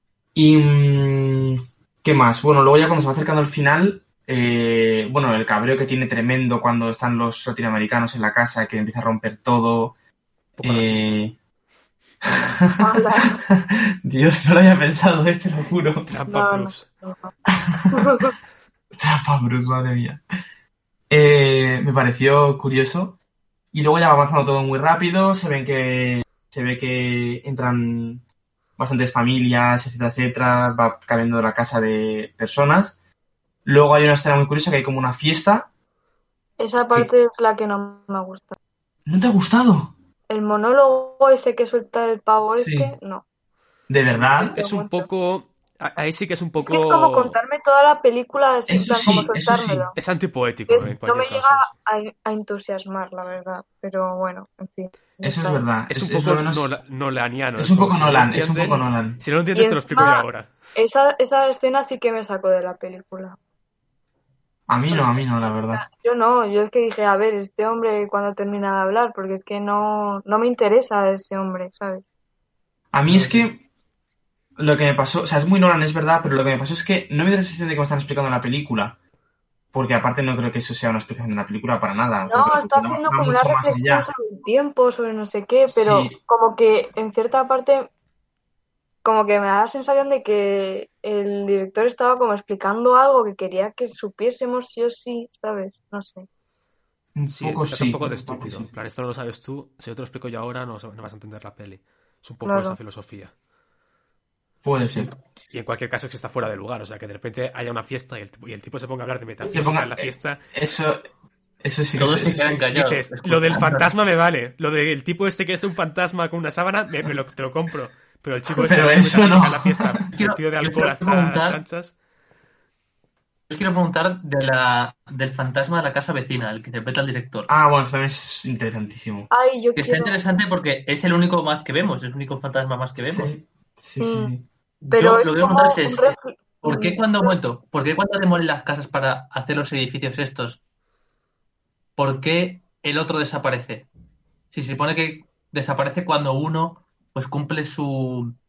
Y... mm, ¿Qué más? Bueno, luego ya cuando se va acercando al final, eh, bueno, el cabreo que tiene tremendo cuando están los latinoamericanos en la casa, que empieza a romper todo. Un poco racista. eh, Hola. Dios, no lo había pensado, eh, te lo juro. Trampa No, no. Plus. Trampa Bruce, madre mía. Eh, me pareció curioso. Y luego ya va avanzando todo muy rápido, se ven que se ve que entran bastantes familias, etcétera, etcétera, va cayendo la casa de personas. Luego hay una escena muy curiosa que hay como una fiesta. Esa parte es la que no me gusta. ¿No te ha gustado? El monólogo ese que suelta el pavo Sí. este, no. De verdad. Es un mucho. poco. a- Ahí sí que es un Es poco. que es como contarme toda la película sin Eso tan como sí, eso sí. soltármelo. Es antipoético, Es- en no me cualquier llega caso. a, a entusiasmar, la verdad. Pero bueno, en fin. Eso es Está- verdad. Es un es poco lo menos- nola- nolaniano. es un como poco si no lo Nolan, es un entiendes- poco Nolan. Si no lo entiendes, te lo explico yo encima- ahora. Esa, esa escena sí que me sacó de la película. A mí no, a mí no, la verdad. Yo no, yo es que dije, a ver, este hombre cuando termina de hablar, porque es que no, no me interesa ese hombre, ¿sabes? A mí es que lo que me pasó, o sea, es muy Nolan, es verdad, pero lo que me pasó es que no me dio la sensación de que me están explicando la película. Porque aparte no creo que eso sea una explicación de la película para nada. Creo que No, la está película haciendo va como una mucho más allá. reflexión sobre el tiempo, sobre no sé qué, pero Sí. como que en cierta parte, como que me da la sensación de que el director estaba como explicando algo que quería que supiésemos sí o sí, ¿sabes? No sé. Un Sí, poco es sí. un poco de un poco estúpido. sí. En plan, esto no lo sabes tú. Si yo te lo explico yo ahora, no, no vas a entender la peli. Es un poco Claro. esa filosofía. Puede ser. Y en cualquier caso es que está fuera de lugar. O sea, que de repente haya una fiesta y el, tipo- y el tipo se ponga a hablar de metafísica ponga- en la fiesta. Eso, eso sí que Todos eso- se eso- quedan callados. dices, escuchando. lo del fantasma me vale. Lo del tipo este que es un fantasma con una sábana, me, me lo, te lo compro. Pero el chico este Pero que hace eso metafísica no. en la fiesta, Quiero- vestido de yo alcohol quiero hasta las preguntar- canchas. Os quiero preguntar de la, del fantasma de la casa vecina, el que interpreta el director. Ah, bueno, eso también es interesantísimo. Ay, yo Que está quiero... interesante porque es el único más que vemos, es el único fantasma más que vemos. Sí, sí, sí, sí. Pero Yo es lo que veo como más un mm, es refle- ¿por qué un- cuando muerto? ¿Por qué cuando demolen las casas para hacer los edificios estos? ¿Por qué el otro desaparece? Si se supone que desaparece cuando uno pues cumple su